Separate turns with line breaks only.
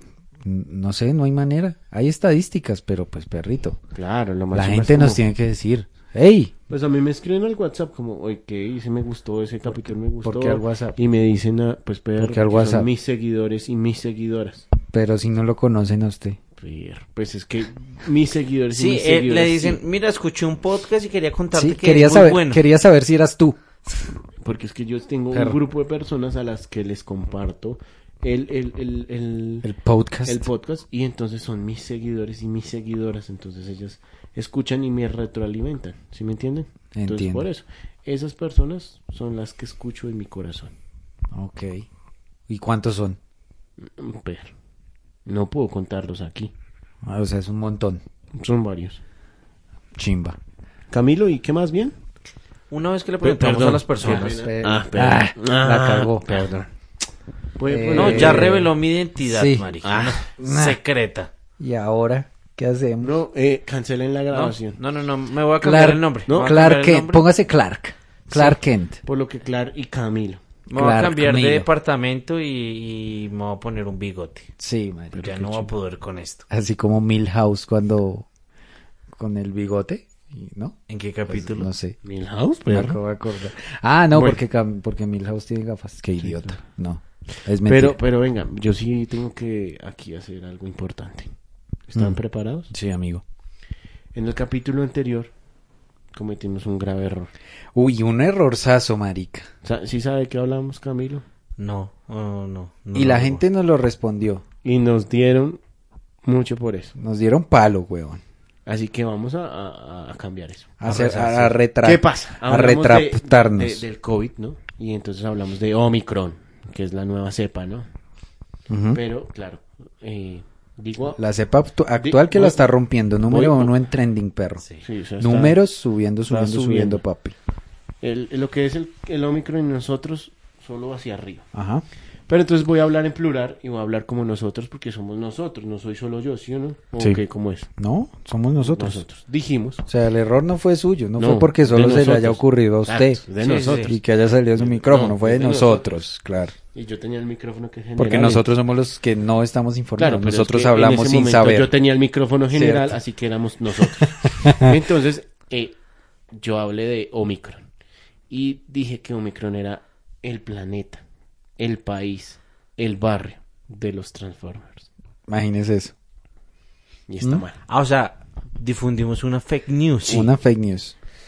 n- no sé, no hay manera. Hay estadísticas, pero pues perrito.
Claro, lo más
La
es más
gente nos
como-
tiene que decir, hey,
Pues a mí me escriben al WhatsApp como, oye, ¿qué hice? Me gustó ese capítulo, me gustó.
por qué al WhatsApp?
Y me dicen, ah, pues, perro,
¿Por qué al
que
WhatsApp?
son mis seguidores y mis seguidoras.
pero si no lo conocen a usted.
Perro, Pues es que mis seguidores y
Sí,
mis
eh,
seguidores.
le dicen,
sí.
mira, escuché un podcast y quería contarte
Sí,
que
quería
es muy
saber,
bueno.
quería saber si eras tú.
Porque es que yo tengo
Perro.
un grupo de personas a las que les comparto el, el, el, el,
El podcast.
el podcast y entonces son mis seguidores y mis seguidoras, entonces ellas escuchan y me retroalimentan, ¿sí me entienden? Entonces
Entiendo.
por eso, esas personas son las que escucho en mi corazón.
ok. ¿Y cuántos son?
Pero no puedo contarlos aquí,
Ah, o sea, es un montón.
son varios.
Chimba.
Camilo, ¿y qué más bien?
Una vez que le preguntamos
perdón.
a las personas.
Eh,
Ah, perdón.
ah, la
Ah, Pues,
cargó.
perdón. Puede-
Eh,
puede-
No, ya
Eh,
reveló mi identidad,
sí.
marica.
Ah.
Una Secreta.
¿Y ahora qué hacemos?
No, eh, cancelen la
No,
grabación.
no, no, no, me voy a cambiar el nombre.
no,
Me voy a
Clark
cambiar el
Kent.
nombre.
Póngase Clark. Clark Kent.
Por lo que Clar y Camilo.
Me voy a
Clark
cambiar
Camilo.
de departamento y, y me voy a poner un bigote.
Sí, madre.
ya no voy a poder con esto.
Así como Milhouse cuando... Con el bigote, y- ¿no?
¿En qué
Pues,
capítulo?
no sé.
Milhouse,
Me
perro.
acabo de acordar. Ah, no,
Bueno.
porque, cam- porque Milhouse tiene gafas. Qué idiota. No. Es mentira.
pues,
Pero, pero venga, yo sí tengo que aquí hacer algo importante. ¿Están
Mm.
preparados?
Sí, amigo.
En el capítulo anterior cometimos un grave error.
Uy, un errorzazo, marica.
Sa- ¿Sí sabe de qué hablamos, Camilo?
No, oh, no, no, no.
y la
no.
gente nos lo respondió.
Y nos dieron mucho por eso.
Nos dieron palo, weón.
Así que vamos a, a- a cambiar eso.
A, hacer- a, a retra-
¿Qué pasa?
A
Hablamos de-
retractarnos.
de- del COVID, ¿no? Y entonces hablamos de Omicron, que es la nueva cepa, ¿no?
Ujú.
Pero, claro, eh, digo...
La cepa actu- actual que la
voy-
está rompiendo. Número
voy-
uno en trending, perro.
Sí.
sí, o sea, está-
Números subiendo,
está
subiendo,
subiendo.
subiendo, papi.
el- lo que es el, el Omicron en nosotros, solo hacia arriba.
Ajá.
Pero entonces voy a hablar en plural y voy a hablar como nosotros porque somos nosotros, no soy solo yo, ¿sí o no? ¿O
Sí. Pues,
qué? ¿Cómo es?
No, somos nosotros.
Nosotros. Dijimos.
O sea, el error no fue suyo. No,
No,
fue porque
de
solo se le haya
nosotros.
ocurrido a usted.
Exacto, de
Sí,
nosotros.
Y que haya salido su micrófono.
No,
fue de,
de
nosotros, claro.
Y yo tenía el micrófono que general.
Porque nosotros somos los que no estamos informados.
Claro, pero es
nosotros
que en
hablamos
ese
sin
momento
saber.
Yo tenía el micrófono general,
Cierto.
así que éramos nosotros. Entonces, eh, yo hablé de Omicron. Y dije que Omicron era el planeta, el país, el barrio de los Transformers.
Imagínese eso.
Y
¿Mm?
está mal.
Ah, o sea, difundimos una fake news
Una fake news.